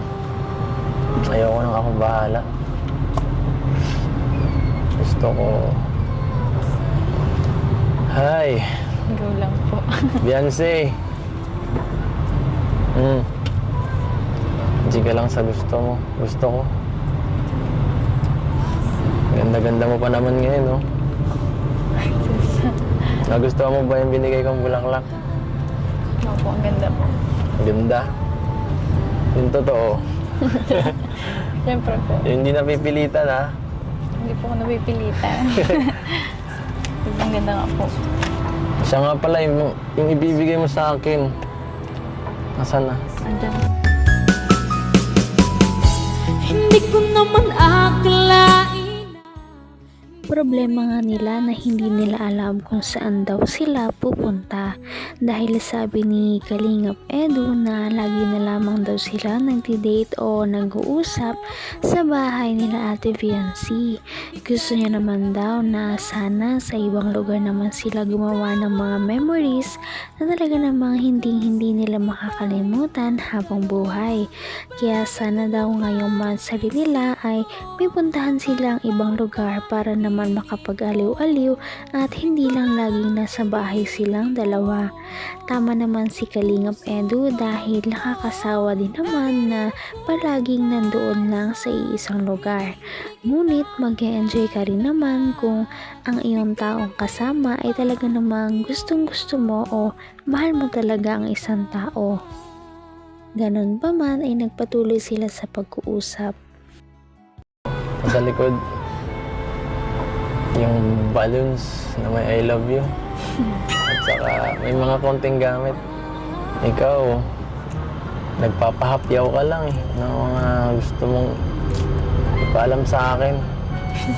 Ayoko nang akong bahala. Gusto ko... Hi, Go lang po. Beyonce. Hmm. Hindi ka lang sa gusto mo. Gusto ko. Ganda-ganda mo pa naman ngayon, no? Nagustuhan mo ba yung binigay kong bulaklak? Opo, ang ganda po. Ganda. Yung totoo. Siyempre po. Yung hindi napipilitan, ha? Hindi po ako napipilitan. Ang ganda nga po. Siya nga pala, yung, yung ibibigay mo sa akin. Nasaan na? Andyan. Hindi ko naman akalain Problema nga nila na hindi nila alam kung saan daw sila pupunta dahil sabi ni Kalingap Edu na lagi na lamang daw sila nagdi-date o nag-uusap sa bahay nila Ate Viancy. Gusto niya naman daw na sana sa ibang lugar naman sila gumawa ng mga memories na talaga namang hindi hindi nila makakalimutan habang buhay. Kaya sana daw ngayong mansari nila ay may puntahan silang ibang lugar para naman makapag-aliw-aliw at hindi lang laging nasa bahay silang dalawa. Tama naman si Kalingap Edu dahil nakakasawa din naman na palaging nandoon lang sa iisang lugar. Ngunit mag enjoy ka rin naman kung ang iyong taong kasama ay talaga namang gustong gusto mo o mahal mo talaga ang isang tao. Ganon pa man ay nagpatuloy sila sa pag-uusap. Sa likod, yung balloons na may I love you. At saka may mga konting gamit. Ikaw, nagpapahapyaw ka lang eh. Ng mga gusto mong ipaalam sa akin.